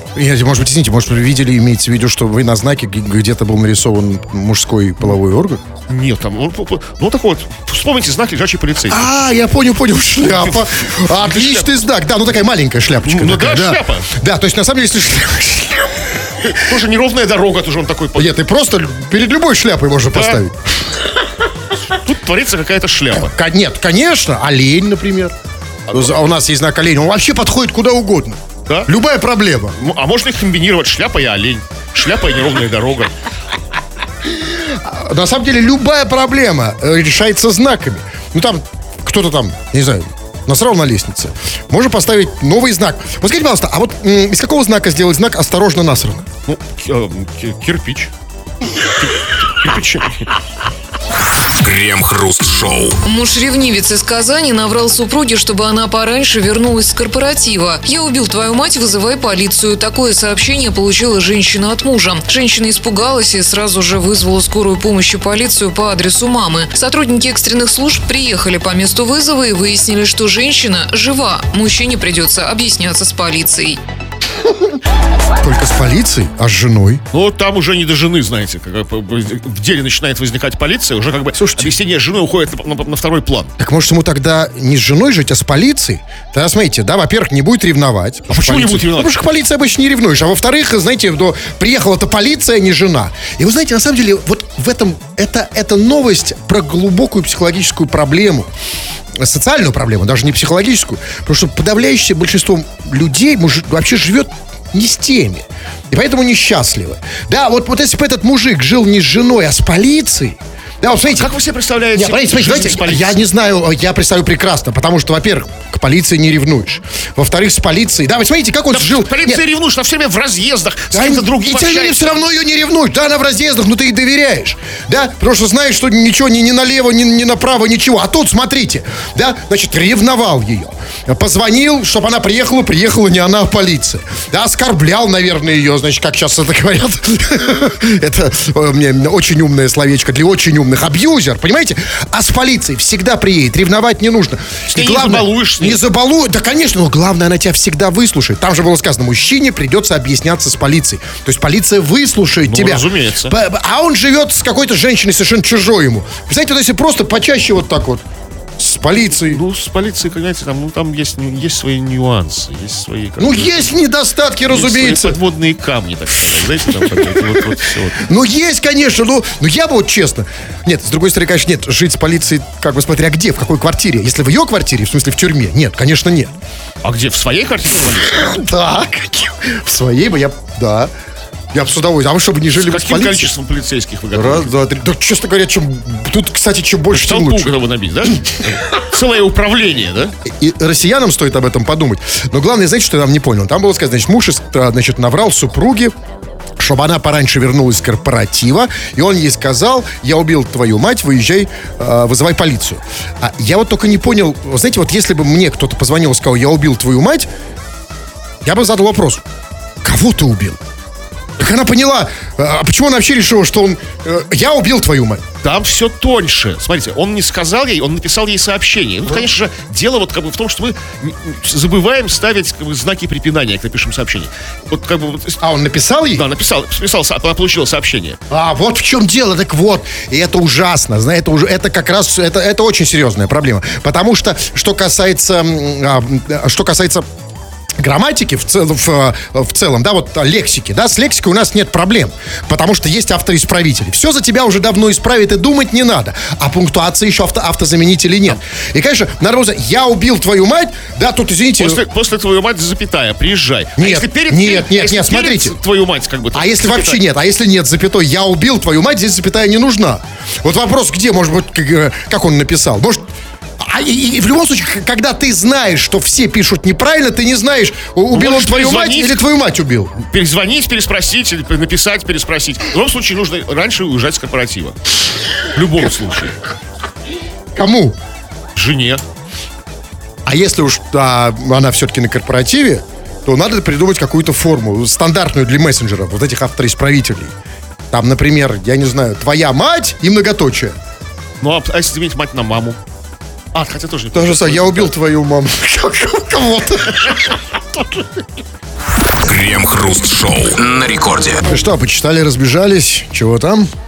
Я, может быть, извините, может, вы видели, имеется в виду, что вы на знаке г- где-то был нарисован мужской половой орган? Нет, там, ну, п- п- ну такой вот, вспомните знак лежачий полицейский. А, я понял, понял, шляпа. Отличный знак. Да, ну такая маленькая шляпочка. Ну такая, да, шляпа. Да, то есть на самом деле, если шляпа... А! Тоже неровная дорога, тоже он такой. по- Нет, ты просто перед любой шляпой можно поставить. Тут творится какая-то шляпа. Ко- Нет, конечно, олень, например. Ну, за- А у нас есть знак олень. Он вообще подходит куда угодно. Да? Любая проблема. М- А можно их комбинировать шляпа и олень. Шляпа и неровная дорога. На самом деле, любая проблема э, решается знаками. Ну, там кто-то там, я не знаю, насрал на лестнице. Можно поставить новый знак. Вот скажите, пожалуйста, а вот м, из какого знака сделать знак «Осторожно, насрано»? Ну, к- эм, к- кирпич. Кирпич. Крем-хруст-шоу. Муж-ревнивец из Казани наврал супруге, чтобы она пораньше вернулась с корпоратива. «Я убил твою мать, вызывай полицию». Такое сообщение получила женщина от мужа. Женщина испугалась и сразу же вызвала скорую помощь и полицию по адресу мамы. Сотрудники экстренных служб приехали по месту вызова и выяснили, что женщина жива. Мужчине придется объясняться с полицией. Только с полицией, а с женой. Ну, там уже не до жены, знаете, как бы в деле начинает возникать полиция, уже как бы Слушайте. объяснение жены уходит на, на- на второй план. Так может ему тогда не с женой жить, а с полицией? Тогда смотрите, да, во-первых, не будет ревновать. А почему не будет ревновать? Потому что к полиции обычно не ревнуешь. А во-вторых, знаете, ну, приехала-то полиция, а не жена. И вы знаете, на самом деле, вот в этом, это, это новость про глубокую психологическую проблему социальную проблему, даже не психологическую, потому что подавляющее большинство людей мужи- вообще живет не с теми. И поэтому несчастливы. Да, вот, вот если бы этот мужик жил не с женой, а с полицией, да, вот смотрите, Как вы себе представляете? нет, подождите, подождите, жизнь с давайте, полицией? я не знаю, я представляю прекрасно, потому что, во-первых, к полиции не ревнуешь. Во-вторых, с полицией. Да, вы смотрите, как он Да жил. Полиция Нет, ревнуешь, она все время в разъездах, с да, кем-то и другим тем не менее, общается. все равно ее не ревнуешь. Да, она в разъездах, но ты ей доверяешь. Да, потому что знаешь, что ничего ни, ни налево, ни, ни направо, ничего. А тут, смотрите, да, значит, ревновал ее. Позвонил, чтобы она приехала, приехала не она, а полиция. Да, оскорблял, наверное, ее, значит, как сейчас это говорят. Это э, мне очень умное словечко для очень умных. Абьюзер, понимаете? А с полицией всегда приедет, ревновать не нужно. С ней не забалуешь, с ней. не забалую. Да, конечно, но главное, она тебя всегда выслушает. Там же было сказано, мужчине придется объясняться с полицией. То есть полиция выслушает Ну, тебя. разумеется. П- п- А он живет с какой-то женщиной совершенно чужой ему. Представляете, вот если просто почаще вот так вот с- полицией. Ну, с полицией, как знаете, там, ну, там есть, есть свои нюансы, есть свои... как Ну, бы, есть недостатки, есть разумеется. свои подводные камни, так сказать, знаете, там, какие-то вот, вот всё вот. Ну, есть, конечно, ну, ну я бы вот честно. Нет, с другой стороны, конечно, нет, жить с полицией, как бы смотря где, в какой квартире. Если в ее квартире, в смысле в тюрьме, нет, конечно, нет. А где, в своей квартире полиция? Да, в своей бы я, да. Я бы с удовольствием. А вы чтобы не жили С бы с каким полицией? количеством полицейских вы готовы? Раз, два, три. Да, честно говоря, чем... Тут, кстати, чем больше, тем Толпу лучше. готовы набить, да? Целое управление, да? И россиянам стоит об этом подумать. Но главное, знаете, что я там не понял? Там было сказано, значит, муж э, значит, наврал супруге, чтобы она пораньше вернулась с корпоратива, и он ей сказал, я убил твою мать, выезжай, э, вызывай полицию. А я вот только не понял, вот знаете, вот если бы мне кто-то позвонил и сказал, я убил твою мать, я бы задал вопрос, кого ты убил? Так она поняла, э, а почему она вообще решила, что он, э, я убил твою мать? Там все тоньше. Смотрите, он не сказал ей, он написал ей сообщение. Ну, конечно же, дело вот как бы в том, что мы м, м, забываем ставить как бы, знаки препинания, когда пишем сообщение. Вот как бы... вот, А он написал ей? Да, написал, написал, со- она получила сообщение. А, вот в чем дело, так вот. И это ужасно, знаете, это, уже, это как раз, это, это очень серьезная проблема. Потому что, что касается, м, а, м, а, что касается грамматики в, цел- в, э, в целом, да, вот а, лексики, да, с лексикой у нас нет проблем, потому что есть автоисправители. Все за тебя уже давно исправит, и думать не надо. А пунктуации еще авто, автозаменителей нет. И, конечно, нарвоза, я убил твою мать, да, тут, извините... После, после твою мать запятая, приезжай. А Нет, если перед- нет, перед- нет, если нет, перед смотрите. Твою мать как бы... А если запятая. вообще нет, а если нет запятой, я убил твою мать, здесь запятая не нужна. Вот вопрос, где, может быть, как, э, как он написал? Может, а и, и- и в любом случае, к- когда ты знаешь, что все пишут неправильно, ты не знаешь, у- убил он Ну, можешь твою мать перезвонить. или твою мать убил. Перезвонить, переспросить, или написать, переспросить. В любом случае нужно раньше уезжать с корпоратива. В любом случае. Кому? Жене. А если уж а, она все-таки на корпоративе, то надо придумать какую-то форму, стандартную для мессенджеров, вот этих автоисправителей. Там, например, я не знаю, твоя мать и многоточие. Ну, а, а если заменить мать на маму? А, хотя тоже... не Даже получится. я убил твою маму. Кого-то. Крем-хруст шоу на рекорде. Ну что, почитали, разбежались? Чего там?